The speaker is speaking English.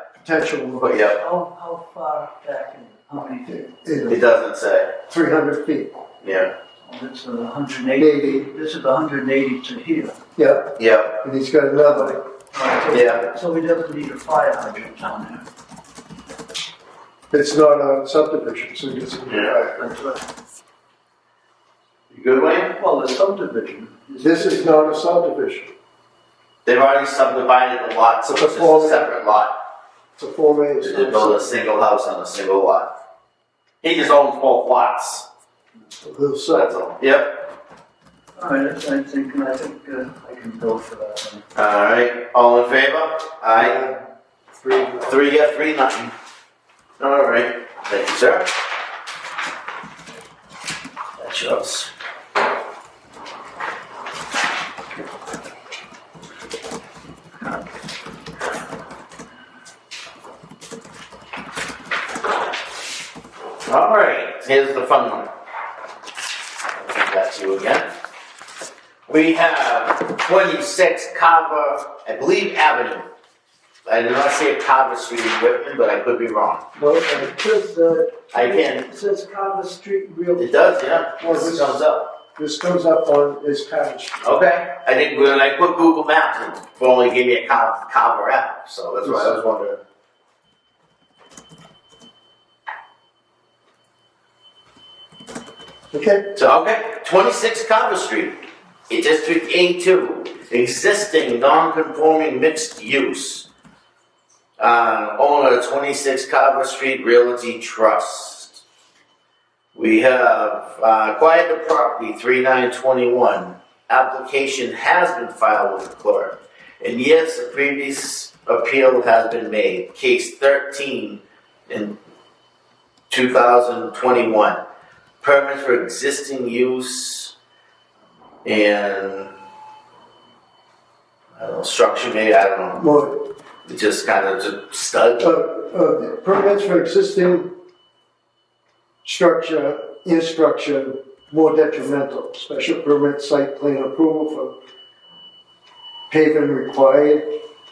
Potential, but yeah, How, how far back and how many feet? it doesn't say. three hundred feet, Yeah, Oh, That's a hundred and eighty, maybe, this is a hundred and eighty to here. yeah, yeah, and he's got another, Yeah. So he doesn't need a fire hydrant down there. it's not a subdivision, so he doesn't. Yeah. That's right. You good, Wayne? Well, the subdivision. This is not a subdivision, They've already subdivided the lot, so it's just a separate lot. it's a Form A. They did build a single house on a single lot. He just owns both lots, Little so that's sub, all. Yep. All right, that's- I think, I think uh, I can go for that one. Alright, all in favor? Aye. three, Three, yeah, three, nothing. Alright, thank you, sir. That's yours. All right, here's the fun one. That's you again. We have twenty-six Carver, I believe Avenue. I did not see a Carver Street in Whitman, but I could be wrong. no, uh, It says, uh. I can, It says Carver Street Real. it does, yeah, Well, this this- comes up. this goes up on his cottage, Okay, I think when I put Google Maps, it only gave me a Car- Carver app, so that's why I was wondering. okay? So, okay, 26 Copper Street, in District A2, existing non-conforming mixed use. Uh, owner 26 Copper Street Realty Trust. We have uh, acquired the property 3921. Application has been filed with the clerk. And yes, a previous appeal has been made, case 13 in 2021 permit for existing use and I don't know, structure maybe, I don't know. Well, It just kind of just uh, stud. uh, permits for existing structure, in structure, more detrimental, special permit site plan approval for paving required,